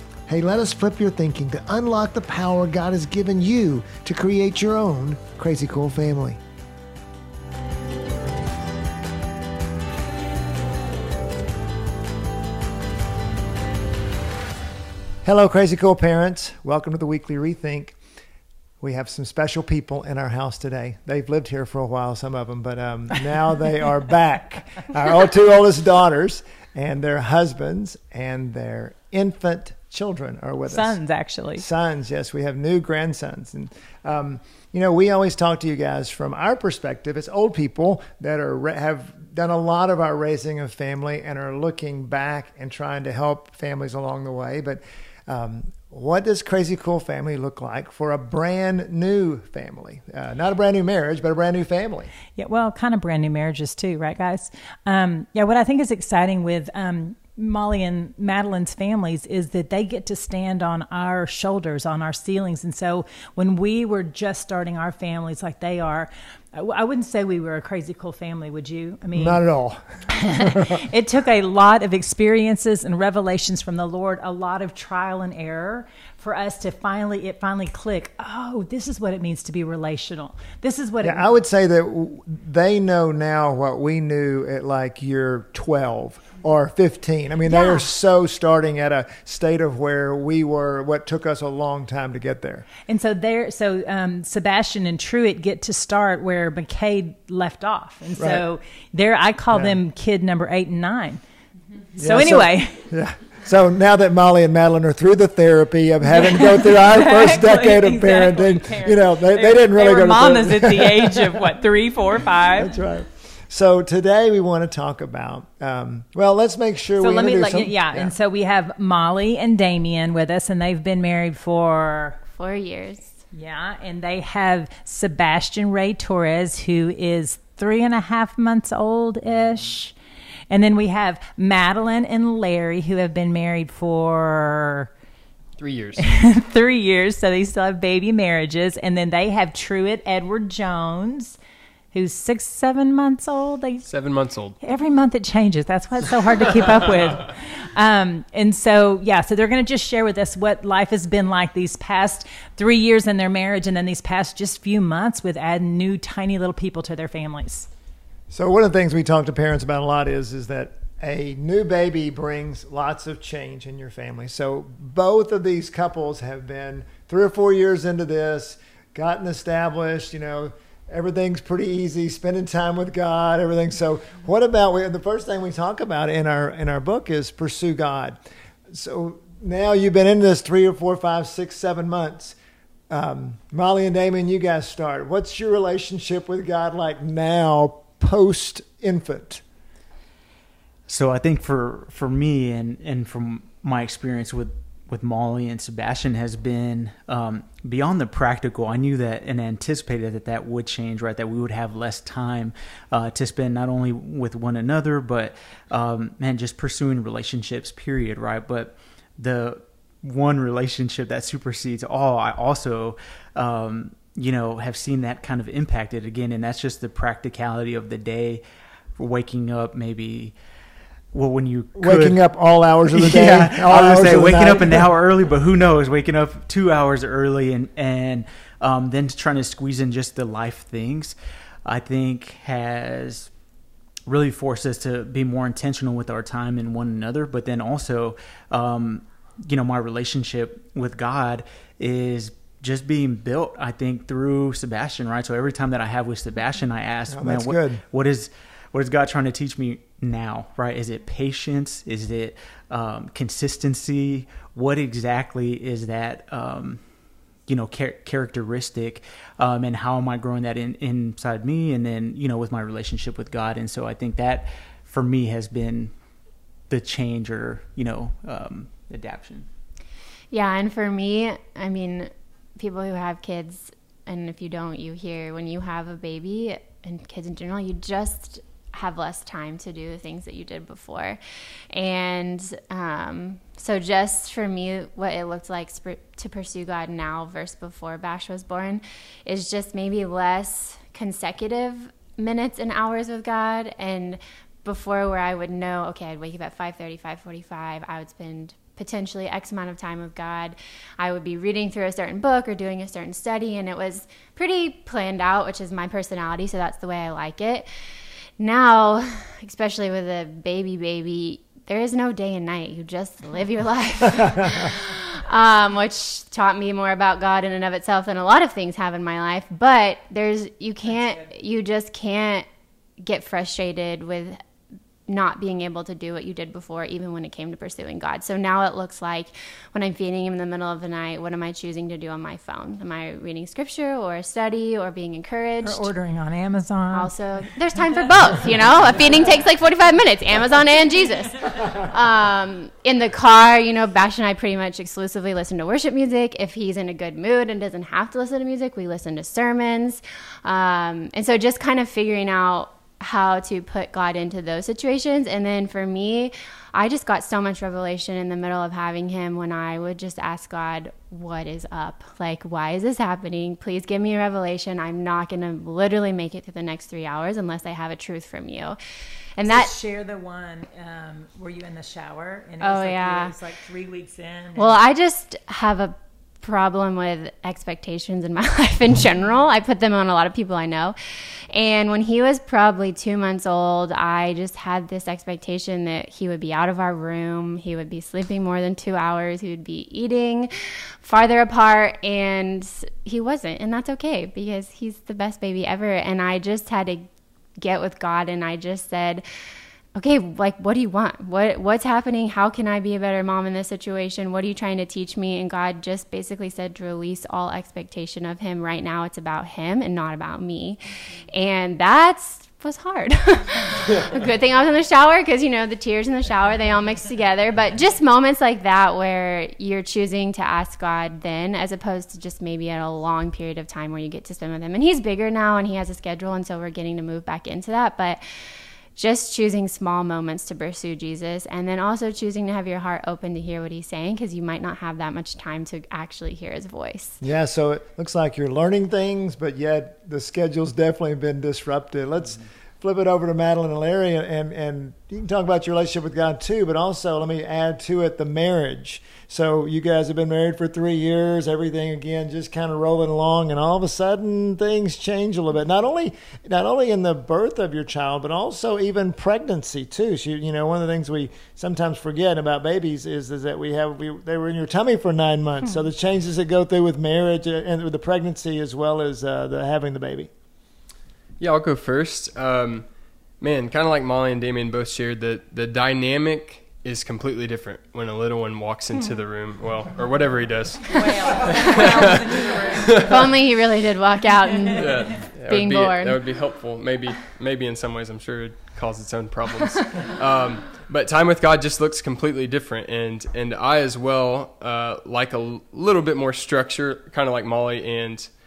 Hey, let us flip your thinking to unlock the power God has given you to create your own crazy cool family. Hello, crazy cool parents. Welcome to the weekly rethink. We have some special people in our house today. They've lived here for a while, some of them, but um, now they are back. Our two oldest daughters and their husbands and their infant children are with Sons, us. Sons, actually. Sons, yes. We have new grandsons. And, um, you know, we always talk to you guys from our perspective as old people that are have done a lot of our raising of family and are looking back and trying to help families along the way. But um, what does crazy cool family look like for a brand new family? Uh, not a brand new marriage, but a brand new family. Yeah, well, kind of brand new marriages too, right, guys? Um, yeah, what I think is exciting with um, Molly and Madeline's families is that they get to stand on our shoulders, on our ceilings. And so when we were just starting our families like they are, I wouldn't say we were a crazy cool family, would you? I mean, not at all. it took a lot of experiences and revelations from the Lord, a lot of trial and error for us to finally it finally click. Oh, this is what it means to be relational. This is what. Yeah, I would say that they know now what we knew at like year twelve or 15. I mean, yeah. they are so starting at a state of where we were, what took us a long time to get there. And so there, so um, Sebastian and Truett get to start where McCade left off. And so there, I call yeah. them kid number eight and 9 mm-hmm. So yeah, anyway. So, yeah. So now that Molly and Madeline are through the therapy of having to go through our first decade of exactly. parenting, you know, they, they, they didn't really they were go to mamas at the age of what, three, four, five? That's right. So today we want to talk about. Um, well, let's make sure. So we let me, like, yeah, yeah, and so we have Molly and Damien with us, and they've been married for four years. Yeah, and they have Sebastian Ray Torres, who is three and a half months old ish. And then we have Madeline and Larry, who have been married for three years. three years, so they still have baby marriages. And then they have Truett Edward Jones, who's six, seven months old. They, seven months old. Every month it changes. That's why it's so hard to keep up with. Um, and so, yeah, so they're going to just share with us what life has been like these past three years in their marriage and then these past just few months with adding new tiny little people to their families. So one of the things we talk to parents about a lot is is that a new baby brings lots of change in your family. So both of these couples have been three or four years into this, gotten established, you know, everything's pretty easy spending time with god everything. So what about we, the first thing we talk about in our in our book is pursue god. So now you've been in this three or four five six seven months. Um, molly and damien you guys start. What's your relationship with god like now post infant so i think for for me and and from my experience with with Molly and Sebastian has been um, beyond the practical. I knew that and anticipated that that would change, right? That we would have less time uh, to spend not only with one another, but um, man, just pursuing relationships. Period, right? But the one relationship that supersedes all, I also. Um, you know, have seen that kind of impacted again, and that's just the practicality of the day, waking up maybe well, when you could, waking up all hours of the day. Yeah, I was say waking up an hour early, but who knows? Waking up two hours early and and um, then trying to squeeze in just the life things, I think has really forced us to be more intentional with our time and one another. But then also, um, you know, my relationship with God is just being built. I think through Sebastian, right? So every time that I have with Sebastian, I ask, oh, man, what, what is what is God trying to teach me now, right? Is it patience? Is it um, consistency? What exactly is that, um, you know, char- characteristic? Um, and how am I growing that in, inside me and then, you know, with my relationship with God? And so I think that for me has been the change or, you know, um, adaptation. Yeah. And for me, I mean, people who have kids, and if you don't, you hear when you have a baby and kids in general, you just have less time to do the things that you did before. And um, so, just for me, what it looked like to pursue God now versus before Bash was born is just maybe less consecutive minutes and hours with God and before where I would know, okay, I'd wake up at 5:30, 5:45, I would spend potentially X amount of time with God. I would be reading through a certain book or doing a certain study, and it was pretty planned out, which is my personality, so that's the way I like it. Now, especially with a baby baby, there is no day and night. You just live your life. um, which taught me more about God in and of itself than a lot of things have in my life. But there's, you can't, you just can't get frustrated with not being able to do what you did before, even when it came to pursuing God. So now it looks like when I'm feeding him in the middle of the night, what am I choosing to do on my phone? Am I reading scripture or a study or being encouraged? Or ordering on Amazon. Also, there's time for both, you know? A feeding takes like 45 minutes, Amazon and Jesus. Um, in the car, you know, Bash and I pretty much exclusively listen to worship music. If he's in a good mood and doesn't have to listen to music, we listen to sermons. Um, and so just kind of figuring out how to put God into those situations. And then for me, I just got so much revelation in the middle of having him when I would just ask God, What is up? Like, why is this happening? Please give me a revelation. I'm not going to literally make it through the next three hours unless I have a truth from you. And so that share the one. Um, were you in the shower? And it oh was like, yeah, it was like three weeks in. Well, I just have a problem with expectations in my life in general. I put them on a lot of people I know. And when he was probably two months old, I just had this expectation that he would be out of our room, he would be sleeping more than two hours, he would be eating farther apart, and he wasn't. And that's okay because he's the best baby ever. And I just had to get with God and I just said, okay, like what do you want? What what's happening? How can I be a better mom in this situation? What are you trying to teach me? And God just basically said to release all expectation of him. Right now it's about him and not about me. And that's was hard. good thing I was in the shower because you know the tears in the shower they all mix together. But just moments like that where you're choosing to ask God then, as opposed to just maybe at a long period of time where you get to spend with Him. And He's bigger now and He has a schedule, and so we're getting to move back into that. But just choosing small moments to pursue Jesus and then also choosing to have your heart open to hear what he's saying because you might not have that much time to actually hear his voice. Yeah, so it looks like you're learning things, but yet the schedule's definitely been disrupted. Let's mm-hmm flip it over to Madeline and Larry, and, and you can talk about your relationship with God too, but also let me add to it the marriage. So you guys have been married for three years, everything again just kind of rolling along, and all of a sudden things change a little bit. Not only not only in the birth of your child, but also even pregnancy too. So, you know, one of the things we sometimes forget about babies is is that we have we, they were in your tummy for nine months. So the changes that go through with marriage and with the pregnancy as well as uh, the having the baby. Yeah, I'll go first. Um, man, kind of like Molly and Damien both shared that the dynamic is completely different when a little one walks into the room. Well, or whatever he does. if only he really did walk out and yeah, being be, born. That would be helpful. Maybe, maybe in some ways, I'm sure it cause its own problems. um, but time with God just looks completely different, and and I as well uh, like a little bit more structure, kind of like Molly, and